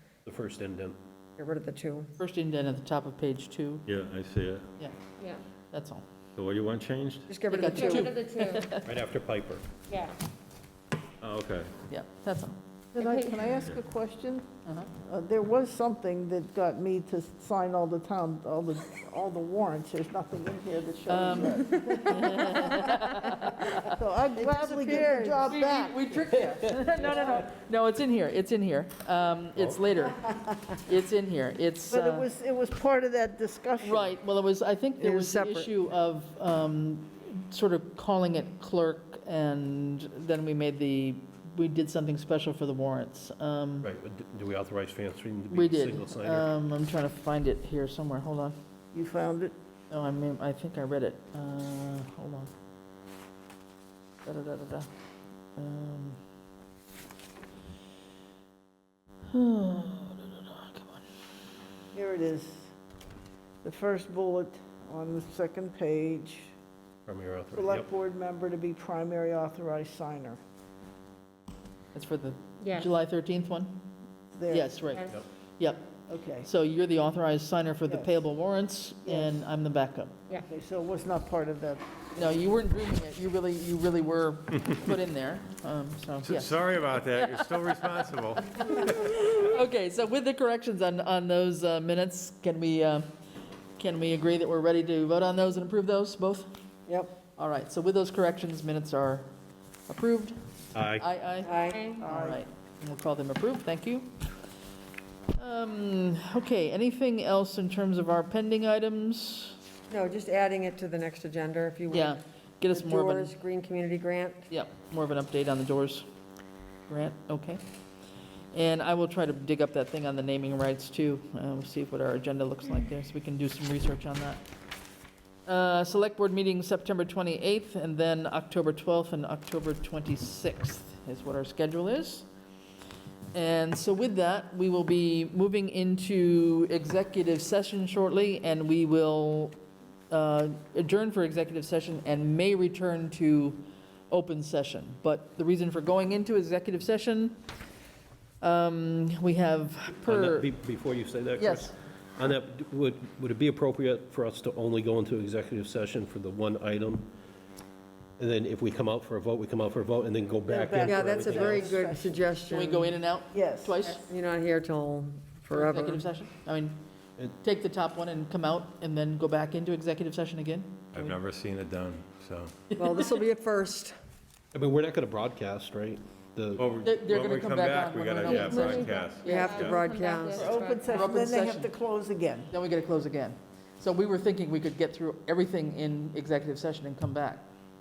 The first indent. get rid of the two. First indent at the top of page two, Yeah, I see it. yeah, Yeah, that's all. So what do you want changed? Just get rid of the Take two. out get rid of the two, right after Piper. yeah. Oh, okay. Yeah, that's all. Can I, can I ask a question? Uh-huh. Uh, There was something that got me to sign all the town, all the, all the warrants. There's nothing in here that Um. shows that. So I'd gladly give the job back. We tricked you. No, no, no, no, it's in here, it's in here. Um, It's later. It's in here, it's. Oh. But it uh, was, it was part of that discussion. Right, well, it was, I think there It was was the separate. issue of um, sort of calling it clerk, and then we made the, we did something special for the warrants. Um, Right, but d- do we authorize Francine to We be a did. single signer? Um, I'm trying to find it here somewhere, hold on. You found it? No, I mean, I think I read it. Uh, Hold on. Da-da-da-da-da. Um. Come on. Here it is. The first bullet on the second page. From your author, yep. Select board member to be primary authorized signer. That's for the Yes. July 13th one? There. Yes, right. Yes. Yep. Okay. So you're the authorized signer for the Yes. payable warrants, and Yes. I'm the backup. Okay, so it was not part of that. No, you weren't dreaming it. You really, you really were put in there, Um, so, S- yes. Sorry about that. You're still responsible. Okay, so with the corrections on, on those uh, minutes, can we, uh, can we agree that we're ready to vote on those and approve those, both? Yep. All right, so with those corrections, minutes are approved? Aye. Aye, aye. Aye. All right, we'll call them approved, thank you. Um, Okay, anything else in terms of our pending items? No, just adding it to the next agenda, if you would. Yeah, get us more of an, Doors, Green Community Grant. yeah, more of an update on the doors grant, okay? And I will try to dig up that thing on the naming rights too, uh, We'll see what our agenda looks like there, so we can do some research on that. Uh, Select Board meeting September 28th, and then October 12th and October 26th is what our schedule is. And so with that, we will be moving into executive session shortly, and we will uh, adjourn for executive session and may return to open session. But the reason for going into executive session, um, we have On that- per, be- Before you say that, Chris. yes, On that, d- would, would it be appropriate for us to only go into executive session for the one item? And then if we come out for a vote, we come out for a vote and then go back in back. for Yeah, that's a everything very else? good can suggestion. we go in and out Yes. twice? You're not here till for forever. Executive session? I mean, It- take the top one and come out and then go back into executive session again? I've never seen it done, so. Well, this will be a first. I mean, we're not going to broadcast, right? Oh, The, They're- they're gonna come back on We when we gotta, know yeah, what's happening. broadcast. We have to Yeah, we'll come back broadcast. with For it. open session, open then they have session. to close again. Then we got to close again. So we were thinking we could get through everything in executive session and come back.